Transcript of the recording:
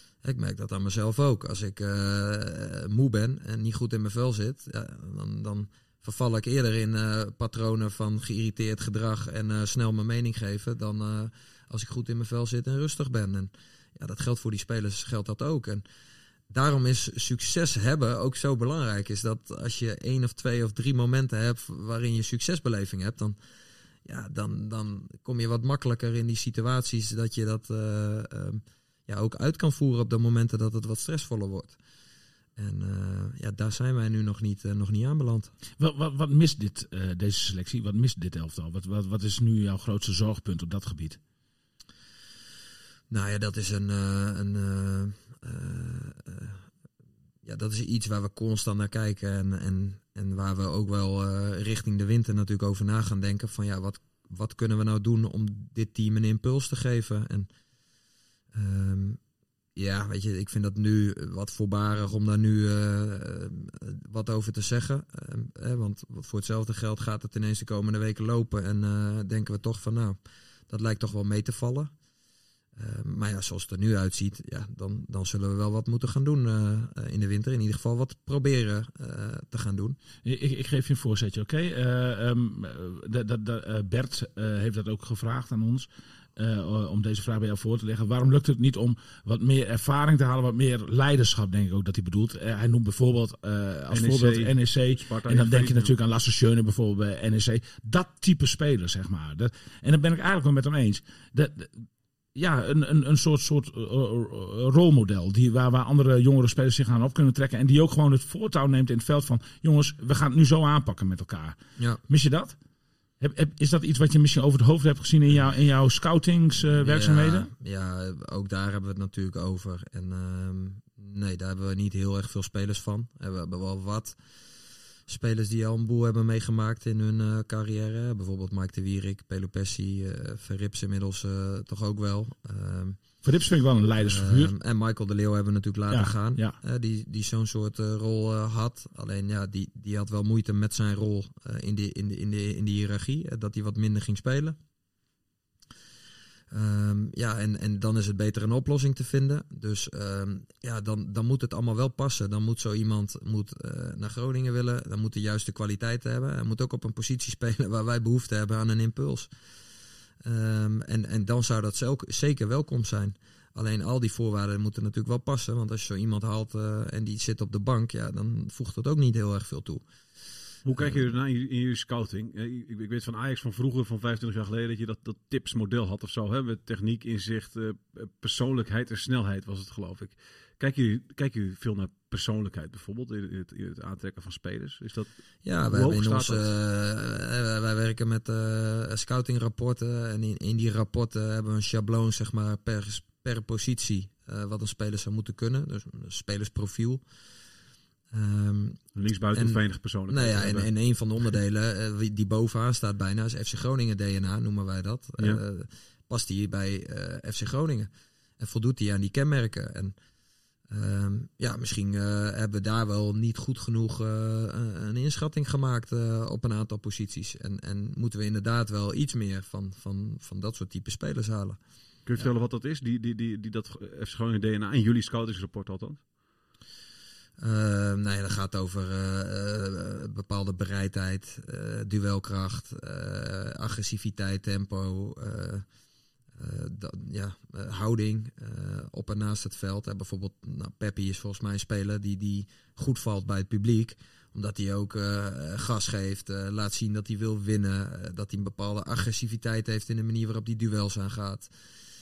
Ik merk dat aan mezelf ook. Als ik uh, moe ben en niet goed in mijn vel zit, ja, dan, dan verval ik eerder in uh, patronen van geïrriteerd gedrag en uh, snel mijn mening geven dan als ik goed in mijn vel zit en rustig ben. En ja, dat geldt voor die spelers, geldt dat ook. En daarom is succes hebben ook zo belangrijk. Is dat als je één of twee of drie momenten hebt waarin je succesbeleving hebt, dan, ja, dan, dan kom je wat makkelijker in die situaties dat je dat ehm, ja, ook uit kan voeren op de momenten dat het wat stressvoller wordt. En uh, ja, daar zijn wij nu nog niet, uh, nog niet aanbeland. Wat, wat, wat mist dit, uh, deze selectie? Wat mist dit elftal? Wat, wat, wat is nu jouw grootste zorgpunt op dat gebied? Nou ja, dat is een. een ja, dat is iets waar we constant naar kijken. En, en, en waar we ook wel richting de winter natuurlijk over na gaan denken. Van ja, wat, wat kunnen we nou doen om dit team een impuls te geven? En Um, ja, weet je, ik vind dat nu wat voorbarig om daar nu uh, wat over te zeggen. Want voor hetzelfde geld gaat het ineens de komende weken lopen. En denken we toch van, nou, dat lijkt toch wel mee te vallen. Ehm, maar ja, zoals het er nu uitziet, ja, dan, dan zullen we wel wat moeten gaan doen in de winter. In ieder geval wat proberen te gaan doen. Ik, ik, geef je een voorzetje, oké? Um, Bert heeft dat ook gevraagd aan ons. Uh, om deze vraag bij jou voor te leggen. Waarom lukt het niet om wat meer ervaring te halen, wat meer leiderschap, denk ik ook dat hij bedoelt. Uh, hij noemt bijvoorbeeld uh, als NEC, voorbeeld NEC. Sparta en dan denk je natuurlijk aan Lasse Schöne bijvoorbeeld bij NEC. Dat type speler, zeg maar. Dat, en dan ben ik eigenlijk wel met hem eens. Dat, ja, een, een, een soort, soort rolmodel die, waar, waar andere jongere spelers zich aan op kunnen trekken. En die ook gewoon het voortouw neemt in het veld van... jongens, we gaan het nu zo aanpakken met elkaar. Ja. Mis je dat? Is dat iets wat je misschien over het hoofd hebt gezien in, jouw, in jouw scoutingswerkzaamheden? ja, ja, ook daar hebben we het natuurlijk over. En uh, nee, daar hebben we niet heel erg veel spelers van. We hebben wel wat spelers die al een boel hebben meegemaakt in hun uh, carrière. Bijvoorbeeld Mike de Wierik, Pelopessi, uh, Verrips inmiddels uh, toch ook wel. Verrips vind ik wel een leidersfiguur. Ehm, en Michael de Leeuw hebben we natuurlijk laten gaan. Ja. die die zo'n soort rol had. Alleen ja, die, die had wel moeite met zijn rol in, de, in, de, in, de, in de hiërarchie. dat hij wat minder ging spelen. Um, ja, en, en dan is het beter een oplossing te vinden. Dus um, ja, dan, dan moet het allemaal wel passen. Dan moet zo iemand moet, naar Groningen willen. Dan moet de juiste kwaliteit hebben. Hij moet ook op een positie spelen waar wij behoefte hebben aan een impuls. Um, en, en dan zou dat zeker welkom zijn. Alleen al die voorwaarden moeten natuurlijk wel passen. Want als je zo iemand haalt uh, en die zit op de bank, ja, dan voegt dat ook niet heel erg veel toe. Hoe kijk je ernaar in je scouting? Ik, ik, weet van Ajax van vroeger, van 25 jaar geleden, dat je dat, dat tipsmodel had of zo. Hè? Met techniek, inzicht, persoonlijkheid en snelheid was het geloof ik. Kijk je, kijk je veel naar persoonlijkheid bijvoorbeeld in het, in het aantrekken van spelers? Is dat, ja, wij, in onze, uh, wij werken met uh, scoutingrapporten en in, in die rapporten hebben we een schabloon zeg maar, per, per positie uh, wat een speler zou moeten kunnen. Dus een spelersprofiel. Um, Linksbuiten weinig persoonlijk. Nou ja, en, en een van de onderdelen die bovenaan staat bijna is FC Groningen DNA, noemen wij dat. Ja. Past die bij FC Groningen? En voldoet die aan die kenmerken? En Ehm, ja, misschien uh, hebben we daar wel niet goed genoeg uh, een inschatting gemaakt uh, op een aantal posities. En, en moeten we inderdaad wel iets meer van, van, van dat soort type spelers halen. Kun je vertellen wat dat is? Die, die, die, die dat Groningen DNA en jullie scoutingsrapport althans? Nou ja, dat gaat over bepaalde bereidheid, duelkracht, agressiviteit, tempo, dat, ja, houding op en naast het veld. En bijvoorbeeld, nou, Peppi is volgens mij een speler die, die goed valt bij het publiek. Omdat hij ook gas geeft, laat zien dat hij wil winnen. dat hij een bepaalde agressiviteit heeft in de manier waarop hij duels aangaat.